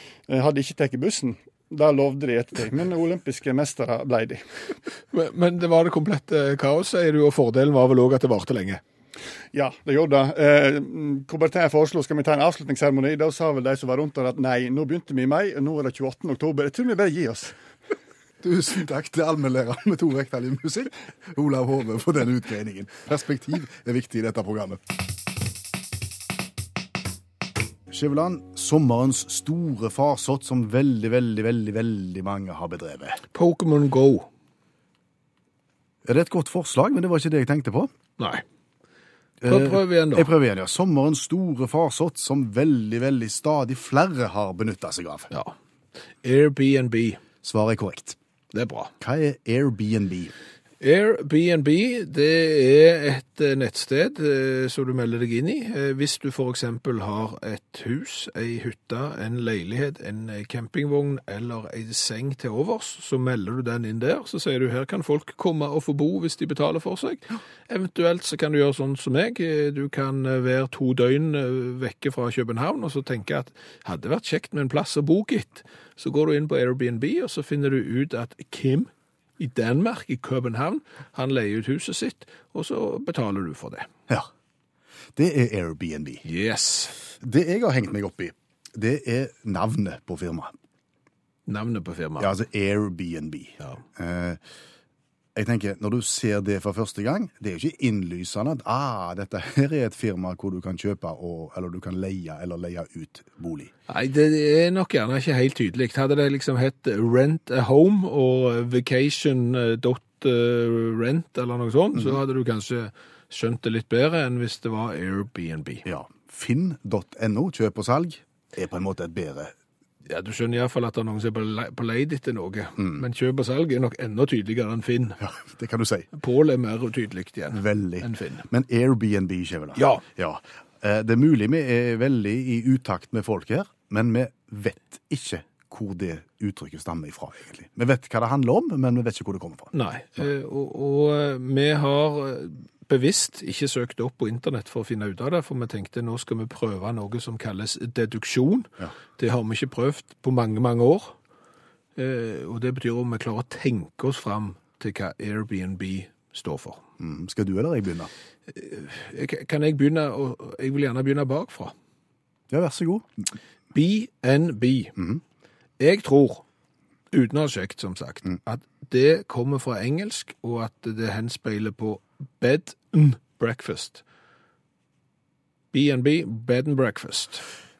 Eh, Hadde ikke tatt bussen. Det lovde de ettertid, men olympiske mestere ble de. Men, men det var det komplette kaos, sier du, og fordelen var vel òg at det varte lenge. Ja, det gjorde det. Eh, Coubertin foreslo skal vi ta en avslutningsseremoni. Da sa vel de som var rundt der at nei, nå begynte vi i mai, nå er det 28. oktober. Jeg tror vi bare gir oss. Tusen takk til allmennlæreren med to vekttall i musikk, Olav Hove, for denne utgreiningen. Perspektiv er viktig i dette programmet. Skjæveland, sommerens store farsott som veldig, veldig, veldig veldig mange har bedrevet. Pokémon Go. Er Det er et godt forslag, men det var ikke det jeg tenkte på. Nei. Prøv, prøv igjen, da. Jeg prøver igjen, ja. Sommerens store farsott som veldig, veldig stadig flere har benytta seg av. Ja. Airbnb. Svaret er korrekt. Det er bra. Hva er Airbnb? Airbnb det er et eh, nettsted eh, som du melder deg inn i. Eh, Hvis du f.eks. har et hus, ei hytte, en leilighet, en campingvogn eller ei seng til overs, så melder du den inn der. Så sier du her kan folk komme og få bo hvis de betaler for seg. Eventuelt så kan du gjøre sånn som meg. Du kan være to døgn vekke fra København og så tenke at hadde vært kjekt med en plass å bo, gitt. Så går du inn på Airbnb, og så finner du ut at Kim i Danmark, i København. Han leier ut huset sitt, og så betaler du for det. Ja. Det er Airbnb. Yes. Det jeg har hengt meg opp i, det er navnet på firmaet. Navnet på firmaet. Ja, altså Airbnb. Ja. Eh, Jeg tenker, Når du ser det for første gang, det er jo ikke innlysende at ah, dette her er et firma hvor du kan kjøpe og, eller du kan leie eller leie ut bolig. Nei, det er nok gjerne ikke helt tydelig. Hadde det liksom hett Rent a Home og Vacation.rent eller noe sånt, så hadde du kanskje skjønt det litt bedre enn hvis det var Airbnb. Ja, Finn.no, kjøp og salg, er på en måte et bedre Ja, Du skjønner iallfall at det er noen som er på le- på leid etter noe. Men kjøp og salg er nok enda tydeligere enn Finn. Ja, det kan du si. Pål er mer tydelig igjen Veldig. enn Finn. Men Airbnb, Skjæveland Ja. ja. Eh, Det er mulig vi er veldig i utakt med folk her, men vi vet ikke hvor det uttrykket stammer ifra, egentlig. Vi vet hva det handler om, men vi vet ikke hvor det kommer fra. Nei, eh, og, og eh, vi har eh, bevisst ikke søkt opp på internett for å finne ut av det, for vi tenkte nå skal vi prøve noe som kalles deduksjon. Ja. Det har vi ikke prøvd på mange, mange år. Og det betyr om vi klarer å tenke oss fram til hva Airbnb står for. Mm. Skal du eller jeg begynne? Kan jeg begynne, jeg vil gjerne begynne bakfra. Ja, vær så god. BNB. Jeg tror, uten å ha sjekket som sagt, at det kommer fra engelsk, og at det henspeiler på bed and breakfast. BNB, bed and breakfast.